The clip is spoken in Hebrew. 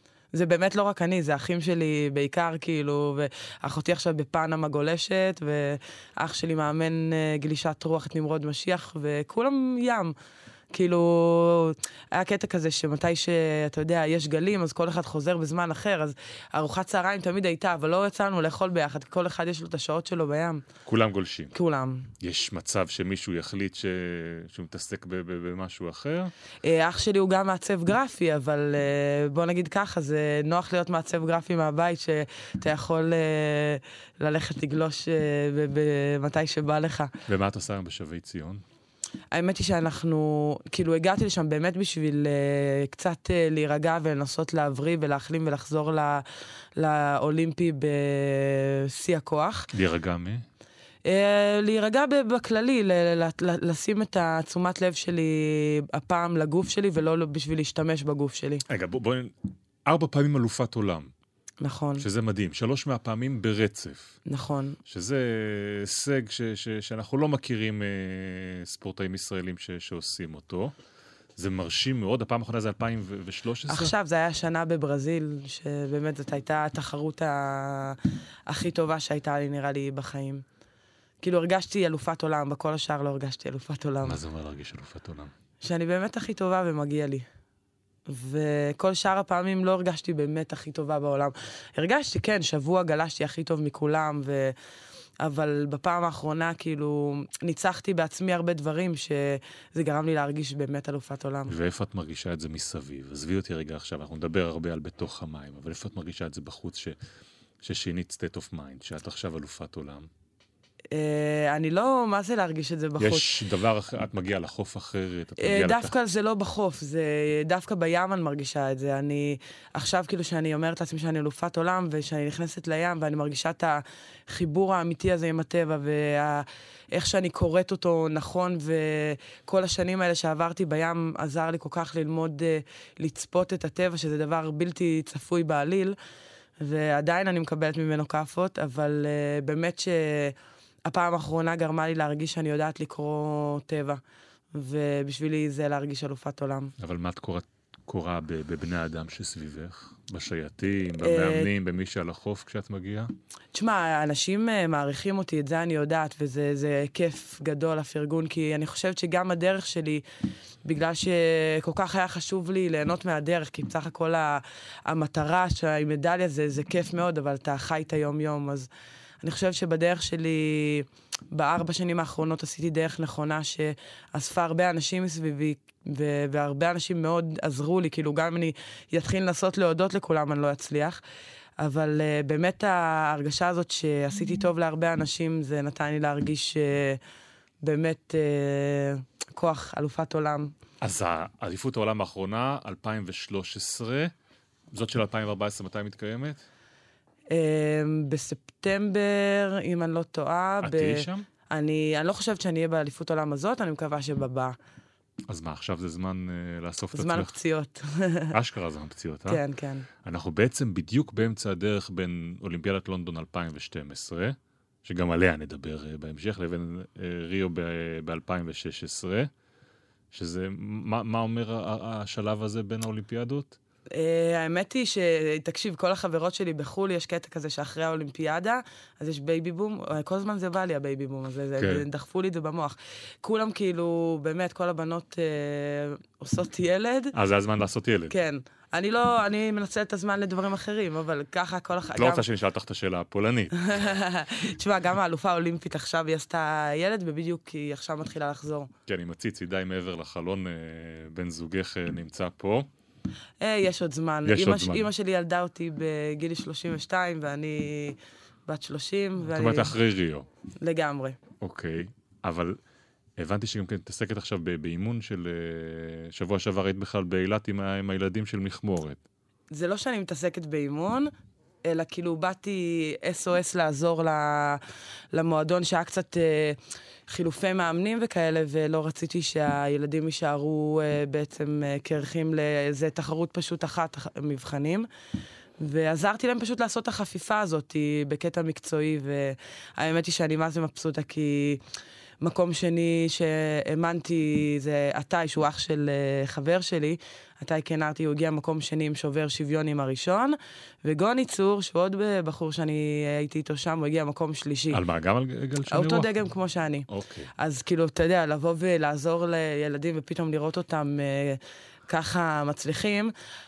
זה באמת לא רק אני, זה אחים שלי בעיקר, כאילו, ואחותי עכשיו בפנמה גולשת, ואח שלי מאמן אה, גלישת רוח את נמרוד משיח, וכולם ים. כאילו, היה קטע כזה שמתי שאתה יודע, יש גלים, אז כל אחד חוזר בזמן אחר, אז ארוחת צהריים תמיד הייתה, אבל לא יצאנו לאכול ביחד, כל אחד יש לו את השעות שלו בים. כולם גולשים. כולם. יש מצב שמישהו יחליט ש... שהוא מתעסק ב- ב- במשהו אחר? אה, אח שלי הוא גם מעצב גרפי, אבל אה, בוא נגיד ככה, זה נוח להיות מעצב גרפי מהבית, שאתה יכול אה, ללכת לגלוש מתי שבא לך. ומה את עושה היום בשבי ציון? האמת היא שאנחנו, כאילו הגעתי לשם באמת בשביל uh, קצת uh, להירגע ולנסות להבריא ולהחלים ולחזור ל, לאולימפי בשיא הכוח. להירגע מ? אה, להירגע בכללי, ל- ל- ל- לשים את התשומת לב שלי הפעם לגוף שלי, ולא בשביל להשתמש בגוף שלי. רגע, בואי... בוא... ארבע פעמים אלופת עולם, נכון, שזה מדהים. שלוש מהפעמים ברצף. נכון. שזה הישג ש, ש, שאנחנו לא מכירים אה, ספורטאים ישראלים ש, שעושים אותו. זה מרשים מאוד, הפעם האחרונה זה 2013? עכשיו, זה היה שנה בברזיל, שבאמת זאת הייתה התחרות ה... הכי טובה שהייתה לי, נראה לי, בחיים. כאילו, הרגשתי אלופת עולם, בכל השאר לא הרגשתי אלופת עולם. מה זה אומר להרגיש אלופת עולם? שאני באמת הכי טובה ומגיע לי. וכל שאר הפעמים לא הרגשתי באמת הכי טובה בעולם. הרגשתי, כן, שבוע גלשתי הכי טוב מכולם, ו... אבל בפעם האחרונה, כאילו, ניצחתי בעצמי הרבה דברים, שזה גרם לי להרגיש באמת אלופת עולם. ואיפה את מרגישה את זה מסביב? עזבי אותי רגע עכשיו, אנחנו נדבר הרבה על בתוך המים, אבל איפה את מרגישה את זה בחוץ, ש... ששינית state of mind, שאת עכשיו אלופת עולם? אה, אני לא, מה זה להרגיש את זה בחוץ? יש דבר אחר, את מגיעה לחוף אחרת, את אה, מגיעה... דווקא זה לא בחוף, זה דווקא בים אני מרגישה את זה. אני עכשיו כאילו שאני אומרת לעצמי שאני אלופת עולם, ושאני נכנסת לים ואני מרגישה את החיבור האמיתי הזה עם הטבע, ואיך שאני קוראת אותו נכון, וכל השנים האלה שעברתי בים עזר לי כל כך ללמוד אה, לצפות את הטבע, שזה דבר בלתי צפוי בעליל, ועדיין אני מקבלת ממנו כאפות, אבל uh, באמת שהפעם האחרונה גרמה לי להרגיש שאני יודעת לקרוא טבע. ובשבילי זה להרגיש אלופת עולם. אבל מה את קוראת, קוראה ב- בבני האדם שסביבך? בשייטים, אה, במאמנים, במי שעל החוף כשאת מגיעה? תשמע, אנשים אה, מעריכים אותי, את זה אני יודעת, וזה זה כיף גדול, הפרגון, כי אני חושבת שגם הדרך שלי, בגלל שכל כך היה חשוב לי ליהנות מהדרך, כי בסך הכל המטרה של המדליה זה, זה כיף מאוד, אבל אתה חי את היום-יום, אז אני חושבת שבדרך שלי, בארבע שנים האחרונות עשיתי דרך נכונה שאספה הרבה אנשים מסביבי, ו- והרבה אנשים מאוד עזרו לי, כאילו גם אם אני אתחיל לנסות להודות לכולם, אני לא אצליח. אבל uh, באמת ההרגשה הזאת שעשיתי טוב להרבה אנשים, זה נתן לי להרגיש uh, באמת uh, כוח, אלופת עולם. אז האליפות העולם האחרונה, 2013, זאת של 2014, מתי מתקיימת? Uh, בספטמבר, אם אני לא טועה, את תהיי שם? אני, אני לא חושבת שאני אהיה באליפות עולם הזאת, אני מקווה שבבא. אז מה, עכשיו זה זמן uh, לאסוף את זמן עצמך? הפציעות. אשכרה זמן פציעות, אה? כן, כן. אנחנו בעצם בדיוק באמצע הדרך בין אולימפיאדת לונדון 2012, שגם עליה נדבר אה, בהמשך, לבין אה, ריו ב-2016, שזה, מה, מה אומר השלב הזה בין האולימפיאדות? Uh, האמת היא ש... תקשיב, כל החברות שלי בחו"ל, יש קטע כזה שאחרי האולימפיאדה, אז יש בייבי בום, אה, כל הזמן זה בא לי הבייבי בום הזה, זה, כן. דחפו לי את זה במוח. כולם כאילו, באמת, כל הבנות uh, עושות ילד, אה, זה הזמן לעשות ילד. כן. אני לא, אני מנצלת את הזמן לדברים אחרים, אבל ככה כל הח... את לא רוצה שאני אשאל אותך את השאלה הפולנית. תשמע, גם האלופה האולימפית עכשיו היא עשתה ילד, ובדיוק היא עכשיו מתחילה לחזור. כן, עם הציצי די מעבר לחלון, בן זוגך נמצא פה. אה, יש עוד זמן. יש עוד זמן. אמא שלי ילדה אותי בגיל 32, ואני בת 30, זאת ואני... אומרת, אחרי ריו. לגמרי. אוקיי, אבל הבנתי שגם כן מתעסקת עכשיו באימון של... אה, שבוע שעבר היית בכלל באילת עם, עם הילדים של מכמורת. זה לא שאני מתעסקת באימון, אלא כאילו באתי SOS לעזור למועדון שהיה קצת אה, חילופי מאמנים וכאלה, ולא רציתי שהילדים יישארו אה, בעצם אה, קרחים לאיזה תחרות פשוט אחת, אח- מבחנים. ועזרתי להם פשוט לעשות את החפיפה הזאת בקטע מקצועי, והאמת היא שאני מה זה מבסוטה, כי מקום שני שהאמנתי זה עתאי, שהוא אח של אה, חבר שלי, עתאי קנרטי, הוא הגיע מקום שני עם שובר שוויון עם הראשון, וגוני צור, שהוא עוד בחור שאני הייתי איתו שם, הוא הגיע מקום שלישי. על מה, גם על גל שני אותו? דגם כמו שאני. אוקיי. אז כאילו, אתה יודע, לבוא ולעזור לילדים ופתאום לראות אותם אה, ככה מצליחים,